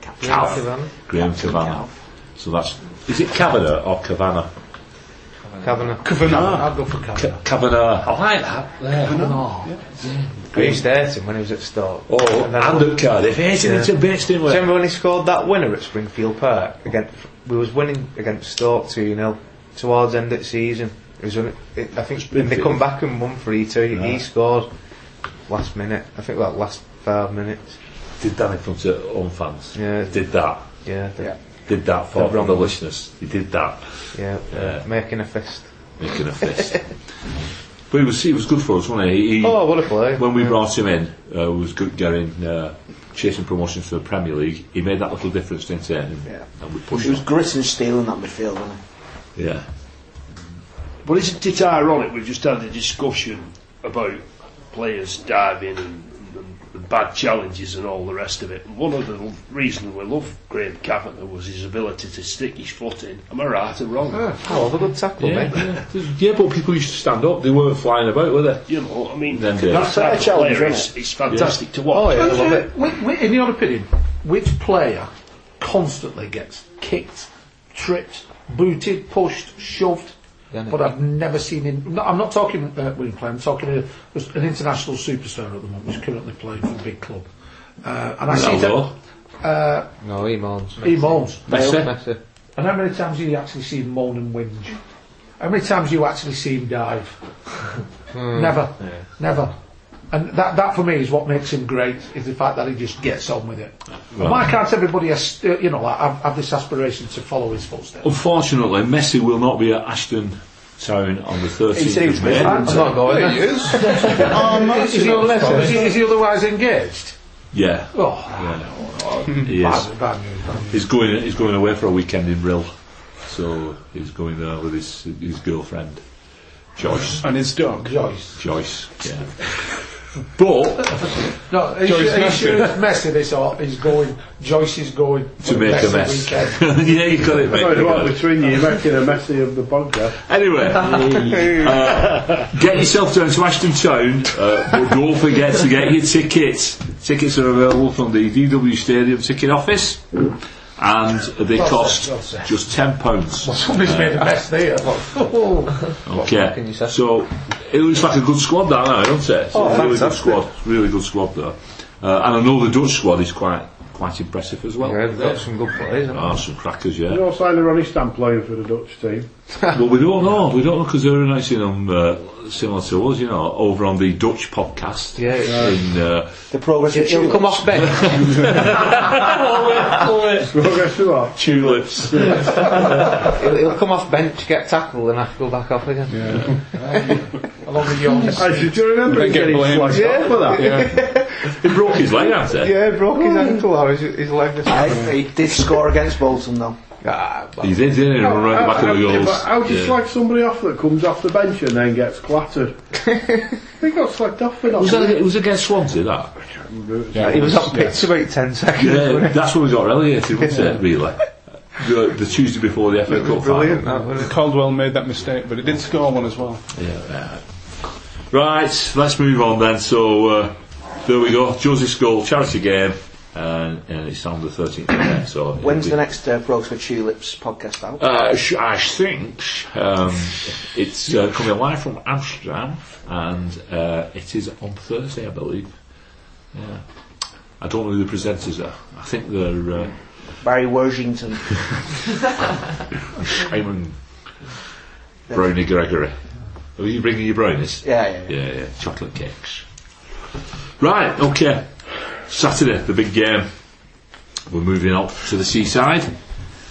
Calf, Cavanagh. Graham Cavana. So that's is it Kavanagh or Cavana? Cavanagh. I'll go for Canada. Kavanagh. I like that. There. I used to hate him when he was at Stoke. Oh, and at Cardiff, hating it to bits, didn't we? Do you remember when he scored that winner at Springfield Park? Against, we was winning against Stoke 2 0 towards the end of the season. It was, when it, I think when they come back and won 3 2. He scored last minute. I think like last five minutes. Did that in front of own fans. Yeah. Did that. Yeah, the- yeah. did that for They're wrong. the listeners. He did that, Yeah. Making a fist. making a fist. but he was he was good for us, wasn't he? He- Oh, what a play. when we brought him in, uh, was good getting uh, chasing promotion to the Premier League. He made that little difference, didn't he? And, and we pushed He was him. grit and steel in that midfield, wasn't he? Yeah, But isn't it ironic we've just had a discussion about players diving and, and, and bad challenges and all the rest of it. And one of the l- reasons we love Graham Kavanagh was his ability to stick his foot in. Am I right or wrong? Hell of a good tackle, Yeah, mate. yeah. yeah, but people used to stand up. They weren't flying about, were they? You know, I mean, Then for that that's type a of challenge, player, isn't it's, it's fantastic to watch. Oh, yeah. I love Uh, wh- wh- in your opinion, which player constantly gets kicked, tripped, booted, pushed, shoved? Then But I've never seen him. No, I'm not talking uh, William Clay. I'm talking a, an international superstar at the moment who's currently playing for a big club. Uh, and I see Ronaldo. that uh, No, he moans. he moans. Messi. Messi. And how many times do you actually see him moan and whinge? How many times do you actually see him dive? Hmm. never, never. And that, that for me is what makes him great is the fact that he just gets on with it. Well- Why can't everybody, as- uh, you know, like, have, have this aspiration to follow his footsteps? Unfortunately, Messi will not be at Ashton Town on the 13th He said he was of May. busy. I'm not going there. Is he, is he- is he otherwise engaged? Yeah, Oh, he is. bad, bad news. Bad news. He's going. He's going away for a weekend in Rill, so he's going there with his his girlfriend, Joyce. And his dog. Joyce. Joyce. Yeah. But No, he Joyce should, he Messi. should have messed this up. He's going, Joyce is going to make a Messi mess. weekend. yeah, you got it, mate. Sorry, You what got it. between you, you're making a messy of the podcast. Anyway, uh, get yourself down to Ashton Town, uh, but don't forget to get your tickets. Tickets are available from the DW Stadium ticket office, and they Well said, cost well said. just ten pounds. Somebody's made a mess there. Oh, Okay, you say? Oh, so it looks like a good squad that now, doesn't it? It's a really good squad, really good squad there. Uh, and I know the Dutch squad is quite quite impressive as well. Yeah, they've got some good players. haven't Ah, some crackers, You yeah. know, sign Ronnie Stamp playing for the Dutch team. well, we don't know, we don't know because they're announcing them uh, similar to us, you know, over on the Dutch podcast. Yeah, it's- in, uh, The progress they? of He'll Tulips. come off bench. Progress to what? tulips. He'll, he'll come off bench, get tackled, and have to go back off again. along with your Hey, do you remember him Get getting blamed. flagged off for that? He broke his leg, hasn't he? Yeah, he broke his ankle or his, his leg. Just I, he did score against Bolton though. ah, but He did, didn't he? Run round the back of the How- goals. how- How do you Yeah. slag somebody off that comes off the bench and then gets clattered? they got slagged off for was that, that. it was against Swansea, that? he was on pitch for about 10 seconds. Yeah, that's when we got relegated, wasn't it, really? The, the Tuesday before the FA Cup Brilliant, final. that wasn't it? Caldwell made that mistake, but it did score one as well. Yeah. Right, let's move on then. So uh, there we go. Josie School charity game, and, and it's on the 13th of May. So it'll When's be- the next uh, Progress with Tulips podcast out? Uh, sh- I think um, it's uh, coming live from Amsterdam, and uh, it is on Thursday, I believe. Yeah, I don't know who the presenters are. I think they're uh, Barry Worthington. Simon Brownie Gregory. Are you bringing your brownies? Yeah, yeah, yeah. Yeah, yeah, chocolate cakes. Right, okay. Saturday, the big game. We're moving up to the seaside.